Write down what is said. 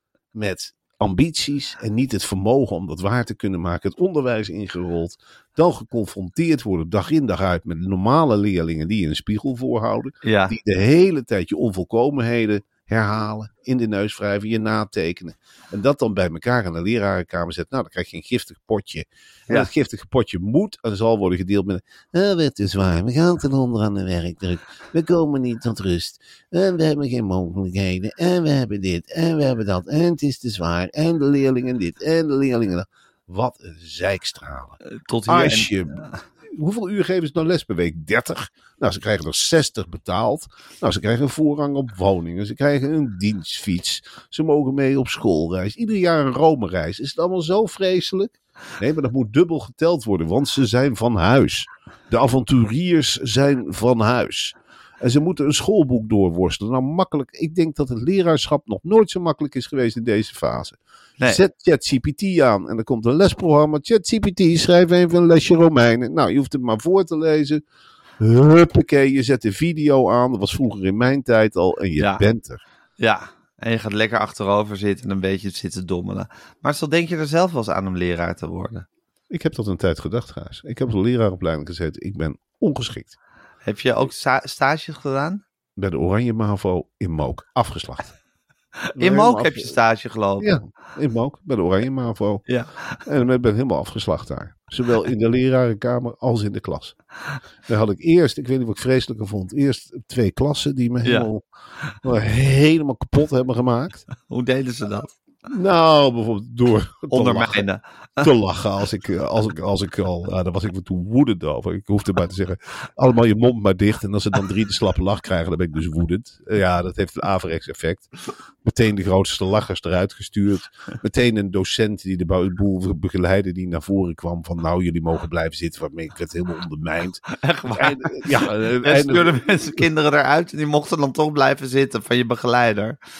met ambities. En niet het vermogen om dat waar te kunnen maken. Het onderwijs ingerold. Dan geconfronteerd worden dag in dag uit met normale leerlingen die je een spiegel voorhouden. Ja, Die de hele tijd je onvolkomenheden herhalen, in de neus wrijven, je natekenen. En dat dan bij elkaar in de lerarenkamer zetten. Nou, dan krijg je een giftig potje. En Ja. dat giftige potje moet en zal worden gedeeld met... Eh, het is waar, we gaan ten onder aan de werkdruk. We komen niet tot rust. En we hebben geen mogelijkheden. En we hebben dit. En we hebben dat. En het is te zwaar. En de leerlingen dit. En de leerlingen dat. Wat een zeikstralen. tot hier. en- hoeveel uur geven ze nou les per week? 30? Nou, ze krijgen er 60 betaald. Nou, ze krijgen een voorrang op woningen. Ze krijgen een dienstfiets. Ze mogen mee op schoolreis. Ieder jaar een Rome-reis. Is het allemaal zo vreselijk? Nee, maar dat moet dubbel geteld worden, want ze zijn van huis. De avonturiers zijn van huis. En ze moeten een schoolboek doorworstelen. Nou, makkelijk. Ik denk dat het leraarschap nog nooit zo makkelijk is geweest in deze fase. Nee. Zet ChatGPT aan en er komt een lesprogramma. ChatGPT, schrijf even een lesje Romeinen. Nou, je hoeft het maar voor te lezen. Huppakee, je zet de video aan. Dat was vroeger in mijn tijd al. En je Ja. bent er. Ja, en je gaat lekker achterover zitten en een beetje zitten dommelen. Maar stel, denk je er zelf wel eens aan om leraar te worden? Ik heb dat een tijd gedacht, Gijs. Ik heb op de leraaropleiding gezeten. Ik ben ongeschikt. Heb je ook sta- stages gedaan? Bij de Oranje Mavo in Mook. Afgeslacht. In Mook heb je stage gelopen. Ja, in Mook. Bij de Oranje Mavo. Ja. En ik ben helemaal afgeslacht daar. Zowel in de lerarenkamer als in de klas. Daar had ik eerst, ik weet niet wat ik vreselijker vond, eerst twee klassen die me helemaal, helemaal kapot hebben gemaakt. Hoe deden ze dat? Nou, bijvoorbeeld door Ondermijnen. Te lachen als ik, eh, als ik, als ik al, daar was ik toen woedend over. Ik hoefde maar te zeggen, allemaal je mond maar dicht. En als ze dan drie de slappe lach krijgen, dan ben ik dus woedend. Eh, Ja, dat heeft een averechts effect. Meteen de grootste lachers eruit gestuurd. Meteen een docent die de boel begeleidde, die naar voren kwam van, nou, jullie mogen blijven zitten. Waarmee ik werd helemaal ondermijnd. Echt waar. Einde- ja, eh, En einde- mensen kinderen eruit en die mochten dan toch blijven zitten van je begeleider.